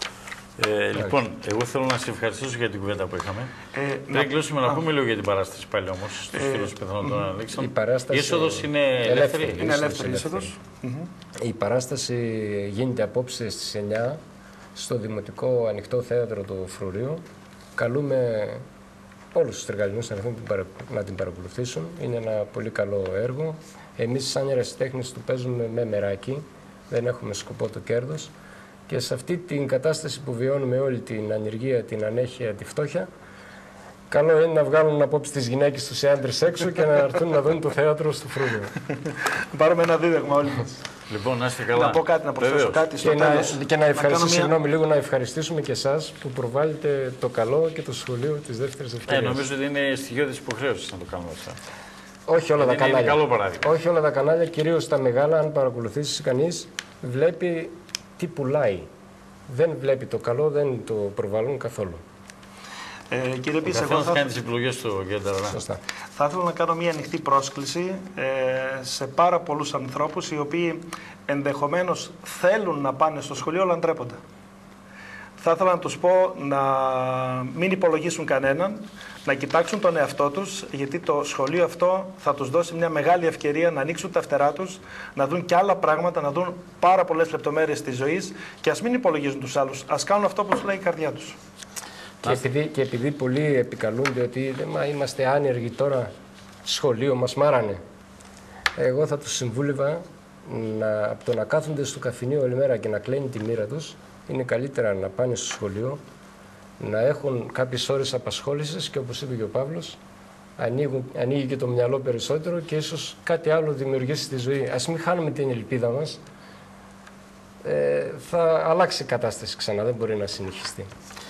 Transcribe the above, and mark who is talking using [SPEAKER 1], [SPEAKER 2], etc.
[SPEAKER 1] Ε, λοιπόν, εγώ θέλω να σε ευχαριστήσω για την κουβέντα που είχαμε.
[SPEAKER 2] Ε,
[SPEAKER 1] Πριν κλείσουμε, να πούμε λίγο για την παράσταση πάλι όμως στους
[SPEAKER 2] Ε,
[SPEAKER 1] φίλους πιθανών των Αλέξανδρων.
[SPEAKER 3] Η παράσταση
[SPEAKER 1] Η είσοδος είναι ελεύθερη.
[SPEAKER 3] ελεύθερη;
[SPEAKER 2] Είναι
[SPEAKER 3] Είσοδος
[SPEAKER 2] ελεύθερη
[SPEAKER 3] ελεύθερη.
[SPEAKER 2] είσοδος. Μμμ.
[SPEAKER 3] Η παράσταση γίνεται απόψε στις 9 στο Δημοτικό Ανοιχτό Θέατρο του Φρουρίου. Καλούμε όλους τους εργαλειούς να έρθουν την παρα- να την παρακολουθήσουν. Είναι ένα πολύ καλό έργο. Εμείς σαν ερασιτέχνες του παίζουμε με μεράκι. Δεν έχουμε σκοπό το κέρδος. Και σε αυτή την κατάσταση που βιώνουμε όλη την ανεργία, την ανέχεια, τη φτώχεια, καλό είναι να βγάλουν απόψε τις γυναίκες τους οι άντρες έξω και να έρθουν να δουν το θέατρο στο Φρούριο.
[SPEAKER 2] Πάρουμε ένα δίδαγμα όλοι μας.
[SPEAKER 1] Λοιπόν, να είστε καλά.
[SPEAKER 2] Να πω κάτι, να προσθέσω
[SPEAKER 1] Βεβαίως.
[SPEAKER 2] κάτι στο
[SPEAKER 3] Και να,
[SPEAKER 2] τέλος.
[SPEAKER 3] και να ευχαριστήσω,
[SPEAKER 2] κάνω μια-
[SPEAKER 3] συγγνώμη, λίγο να ευχαριστήσουμε και εσάς που προβάλλετε το καλό και το σχολείο της δεύτερης
[SPEAKER 1] Ε,
[SPEAKER 3] ευκαιρίας.
[SPEAKER 1] νομίζω ότι είναι στοιχείο τη υποχρέωσης να το κάνουμε αυτό.
[SPEAKER 3] Όχι όλα τα
[SPEAKER 1] Είναι- είναι
[SPEAKER 3] κανάλια.
[SPEAKER 1] καλό παράδειγμα.
[SPEAKER 3] Όχι όλα τα κανάλια, κυρίως τα μεγάλα, αν παρακολουθήσεις κανείς, βλέπει τι πουλάει. Δεν βλέπει το καλό, δεν το προβάλλουν καθόλου.
[SPEAKER 2] Ε, κύριε
[SPEAKER 1] Ο
[SPEAKER 2] Πίς, εγώ
[SPEAKER 1] καθένα
[SPEAKER 2] θα,
[SPEAKER 1] κάνει τις επιλογές του, κύριε Ταραλά.
[SPEAKER 3] Σωστά.
[SPEAKER 2] θα ήθελα να κάνω μια ανοιχτή πρόσκληση ε, σε πάρα πολλούς ανθρώπους οι οποίοι ενδεχομένως θέλουν να πάνε στο σχολείο αλλά ντρέπονται. Θα ήθελα να τους πω να μην υπολογίσουν κανέναν, να κοιτάξουν τον εαυτό τους, γιατί το σχολείο αυτό θα τους δώσει μια μεγάλη ευκαιρία να ανοίξουν τα φτερά τους, να δουν και άλλα πράγματα, να δουν πάρα πολλές λεπτομέρειες της ζωής και ας μην υπολογίζουν τους άλλους, ας κάνουν αυτό που τους λέει η καρδιά τους.
[SPEAKER 3] Και επειδή, και επειδή πολλοί επικαλούνται ότι «Ε, μα είμαστε άνεργοι τώρα, σχολείο μας μάρανε. Εγώ θα τους συμβούλευα να, από το να κάθονται στο καφενείο όλη μέρα και να κλαίνει τη μοίρα τους, είναι καλύτερα να πάνε στο σχολείο, να έχουν κάποιες ώρες απασχόλησης και όπως είπε και ο Παύλος, ανοίγουν, ανοίγει και το μυαλό περισσότερο και ίσως κάτι άλλο δημιουργήσει στη ζωή. Ας μην χάνουμε την ελπίδα μας. Ε, θα αλλάξει η κατάσταση ξανά, δεν μπορεί να συνεχιστεί.